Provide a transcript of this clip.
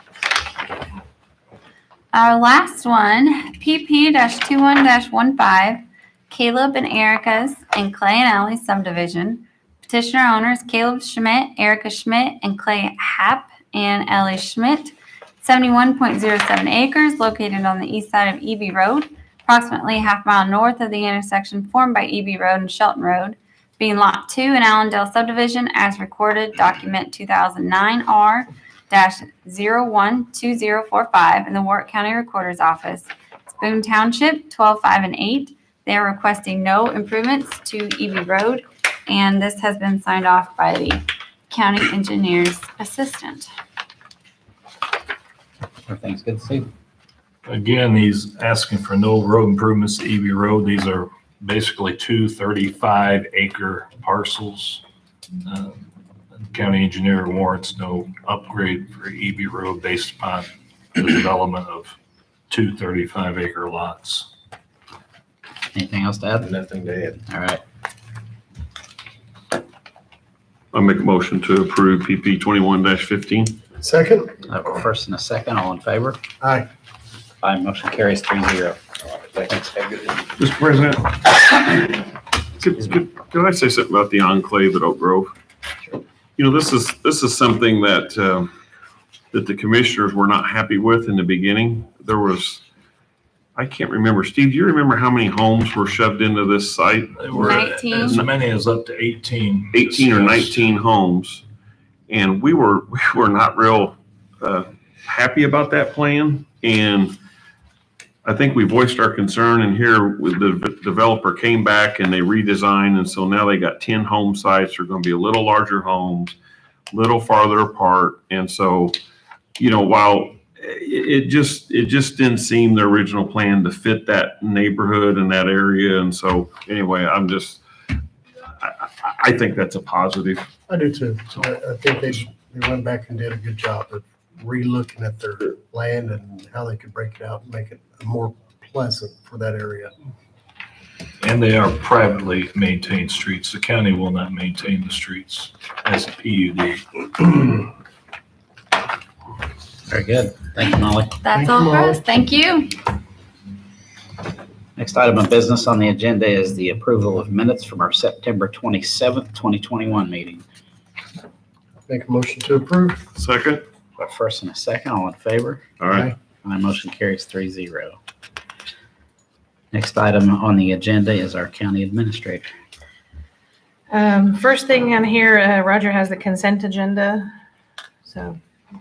Our last one, PP 21 15, Caleb and Erica's and Clay and Alley subdivision. Petitioner owners Caleb Schmidt, Erica Schmidt, and Clay Happ and Ellie Schmidt. 71.07 acres located on the east side of EB Road, approximately half mile north of the intersection formed by EB Road and Shelton Road, being Lot 2 in Allendale subdivision as recorded, document 2009R dash zero one two zero four five in the Warwick County Recorder's Office. Boone Township, twelve five and eight. They are requesting no improvements to EB Road, and this has been signed off by the county engineer's assistant. Everything's good, Steve? again, he's asking for no road improvements to EB Road. These are basically two 35 acre parcels. Uh, County engineer warrants no upgrade for EB Road based upon the development of two 35 acre lots. Anything else to add? Nothing to add. All right. I make a motion to approve PP twenty-one fifteen. Second? Uh, First and a second, all in favor? Aye. Aye, motion carries three zero. Mr. President. Could, could- could I say something about the enclave at Oak Grove? You know, this is, this is something that, um, that the commissioners were not happy with in the beginning. There was, I can't remember, Steve, do you remember how many homes were shoved into this site? They were 19. as many as up to 18. 18 or discussed. 19 homes. And we were, we were not real uh, happy about that plan. And I think we voiced our concern and here with the developer came back and they redesigned. And so now they got 10 home sites. They're going to be a little larger homes, little farther apart. And so, you know, while it, it just, it just didn't seem the original plan to fit that neighborhood and that area. And so anyway, I'm just, I, I- I think that's a positive. I do too. I, I think they, they went back and did a good job of relooking at their land and how they could break it out and make it more pleasant for that area. And they are privately maintained streets. The county will not maintain the streets as a PUD. Very good. Thank you, Molly. That's Thank all you, for Molly. us. Thank you. Next item of business on the agenda is the approval of minutes from our September 27th, 2021 meeting. Make a motion to approve? Second? Uh, First and a second, all in favor? All right. My motion carries three zero. Next item on the agenda is our county administrator. Um, first thing on here, uh, Roger has the consent agenda. So